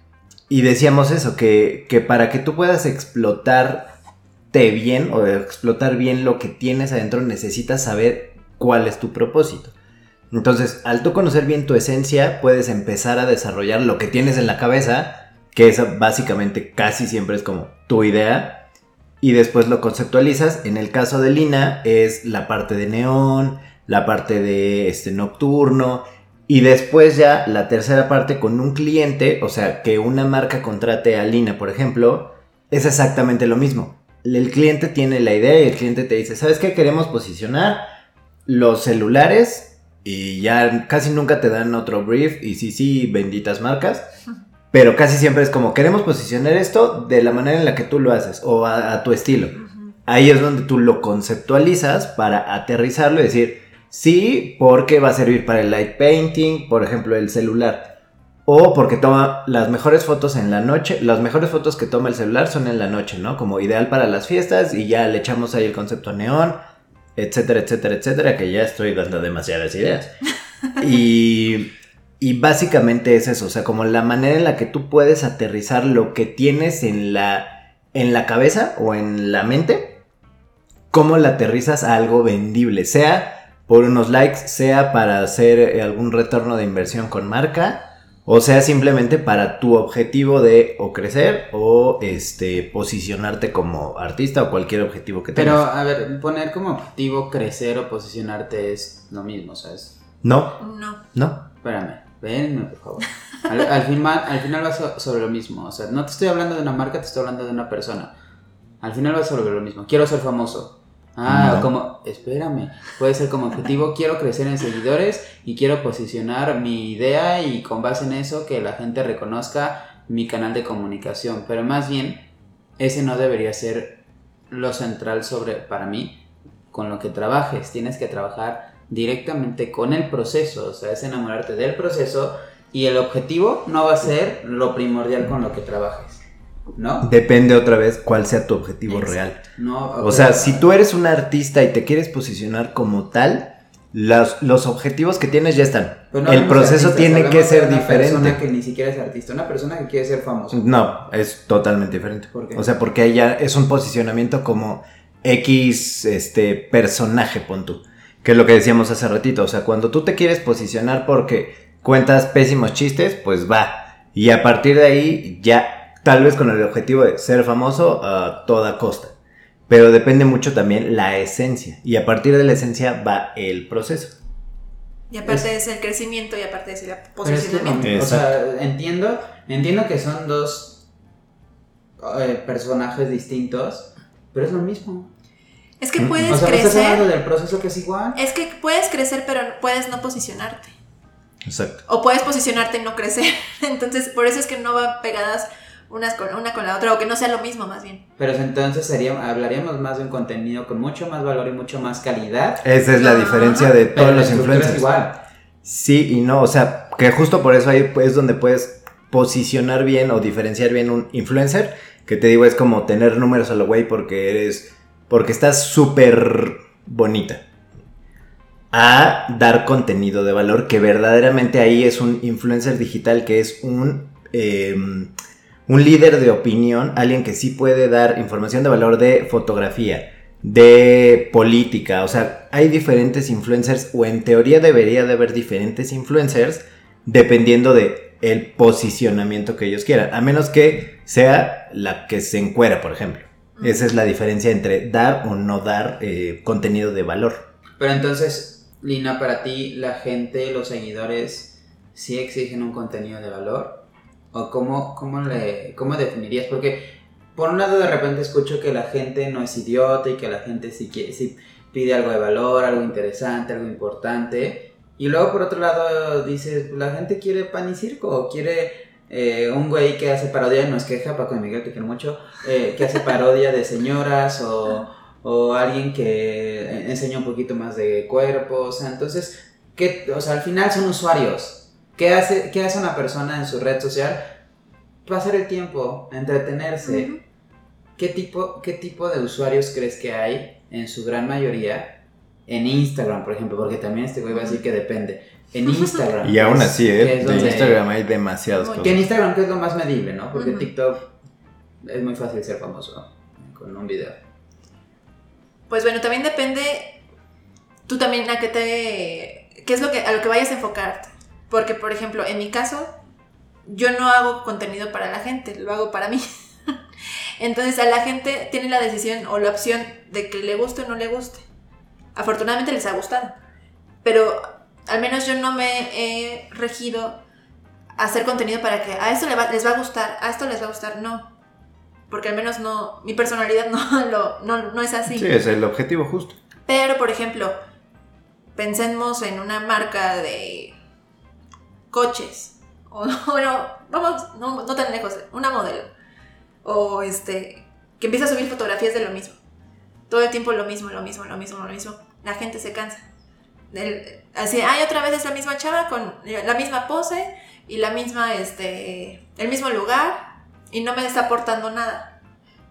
y decíamos eso, que, que para que tú puedas explotarte bien o explotar bien lo que tienes adentro necesitas saber cuál es tu propósito. Entonces, al tú conocer bien tu esencia, puedes empezar a desarrollar lo que tienes en la cabeza que esa básicamente casi siempre es como tu idea, y después lo conceptualizas. En el caso de Lina es la parte de neón, la parte de este nocturno, y después ya la tercera parte con un cliente, o sea, que una marca contrate a Lina, por ejemplo, es exactamente lo mismo. El cliente tiene la idea y el cliente te dice, ¿sabes qué? Queremos posicionar los celulares y ya casi nunca te dan otro brief y sí, sí, benditas marcas. Pero casi siempre es como, queremos posicionar esto de la manera en la que tú lo haces o a, a tu estilo. Ahí es donde tú lo conceptualizas para aterrizarlo y decir, sí, porque va a servir para el light painting, por ejemplo, el celular. O porque toma las mejores fotos en la noche. Las mejores fotos que toma el celular son en la noche, ¿no? Como ideal para las fiestas y ya le echamos ahí el concepto neón, etcétera, etcétera, etcétera, que ya estoy dando demasiadas ideas. Y, y básicamente es eso, o sea, como la manera en la que tú puedes aterrizar lo que tienes en la, en la cabeza o en la mente, cómo la aterrizas a algo vendible, sea por unos likes, sea para hacer eh, algún retorno de inversión con marca, o sea simplemente para tu objetivo de o crecer o este posicionarte como artista o cualquier objetivo que Pero, tengas. a ver, poner como objetivo crecer o posicionarte es lo mismo, ¿sabes? No, No. no. Espérame, venme, por favor. Al, al final, al final va so- sobre lo mismo. O sea, no te estoy hablando de una marca, te estoy hablando de una persona. Al final va sobre lo mismo. Quiero ser famoso. Ah, No. como, espérame, puede ser como objetivo, quiero crecer en seguidores y quiero posicionar mi idea y con base en eso que la gente reconozca mi canal de comunicación. Pero más bien, ese no debería ser lo central sobre, para mí, con lo que trabajes. Tienes que trabajar directamente con el proceso, o sea, es enamorarte del proceso y el objetivo no va a ser lo primordial con lo que trabajes, ¿no? Depende otra vez cuál sea tu objetivo Exacto. real. No, O sea, si tú eres un artista y te quieres posicionar como tal, los, los objetivos que tienes ya están. No el proceso tiene que ser una persona diferente. que ni siquiera es artista, una persona que quiere ser famoso. No, es totalmente diferente. ¿Por qué? O sea, porque ella es un posicionamiento como X este, personaje, pon tú. Que es lo que decíamos hace ratito. O sea, cuando tú te quieres posicionar porque cuentas pésimos chistes, pues va. Y a partir de ahí, ya, tal vez con el objetivo de ser famoso a toda costa. Pero depende mucho también la esencia. Y a partir de la esencia va el proceso. Y aparte es, el crecimiento y aparte es el Pero es que posicionamiento. o sea, entiendo, entiendo que son dos eh, personajes distintos, pero es lo mismo. Es que puedes O sea, me estás hablando crecer. del proceso que es igual. Es que puedes crecer, pero puedes no posicionarte. Exacto. O puedes posicionarte y no crecer. Entonces, por eso es que no van pegadas unas con, una con la otra, o que no sea lo mismo, más bien. Pero entonces sería, hablaríamos más de un contenido con mucho más valor y mucho más calidad. Esa es la diferencia de todos los influencers. igual. Sí y no, o sea, que justo por eso ahí es donde puedes posicionar bien o diferenciar bien un influencer, que te digo es como tener números a lo güey porque eres, porque estás súper bonita. A dar contenido de valor, que verdaderamente ahí es un influencer digital que es un, eh, un líder de opinión, alguien que sí puede dar información de valor de fotografía, de política, o sea, hay diferentes influencers o en teoría debería de haber diferentes influencers dependiendo de el posicionamiento que ellos quieran, a menos que sea la que se encuera, por ejemplo. Esa es la diferencia entre dar o no dar eh, contenido de valor. Pero entonces, Lina, para ti, la gente, los seguidores, ¿sí exigen un contenido de valor? ¿O cómo, cómo, le, cómo definirías? Porque por un lado de repente escucho que la gente no es idiota y que la gente sí, quiere, sí pide algo de valor, algo interesante, algo importante. Y luego por otro lado dices, la gente quiere pan y circo, quiere eh, un güey que hace parodia, no es queja, Paco de Miguel, te quiero mucho, eh, que hace parodia de señoras o, o alguien que enseña un poquito más de cuerpo, o sea, entonces, ¿qué, o sea, al final son usuarios. ¿Qué hace, ¿Qué hace una persona en su red social? Pasar el tiempo, entretenerse. ¿Qué tipo, ¿Qué tipo de usuarios crees que hay en su gran mayoría en Instagram, por ejemplo? Porque también este güey va a decir que depende. En Instagram. Y aún que es- así, ¿eh? De Instagram hay demasiadas cosas. Que en Instagram que es lo más medible, ¿no? Porque Ujú. TikTok es muy fácil ser famoso con un video. Pues bueno, también depende tú también a qué te qué es lo que a lo que vayas a enfocarte. Porque por ejemplo, en mi caso yo no hago contenido para la gente, lo hago para mí. Entonces a la gente tiene la decisión o la opción de que le guste o no le guste. Afortunadamente les ha gustado. Pero al menos yo no me he regido a hacer contenido para que a esto le va- les va a gustar, a esto les va a gustar, no. Porque al menos no, mi personalidad no, lo, no, no es así. Sí, es el objetivo justo. Pero, por ejemplo, pensemos en una marca de coches. O bueno, vamos, no, no tan lejos, una modelo. O este, que empieza a subir fotografías de lo mismo. Todo el tiempo lo mismo, lo mismo, lo mismo, lo mismo. La gente se cansa. Del- así, ay, otra vez es la misma chava con la misma pose y la misma, este, el mismo lugar y no me está aportando nada.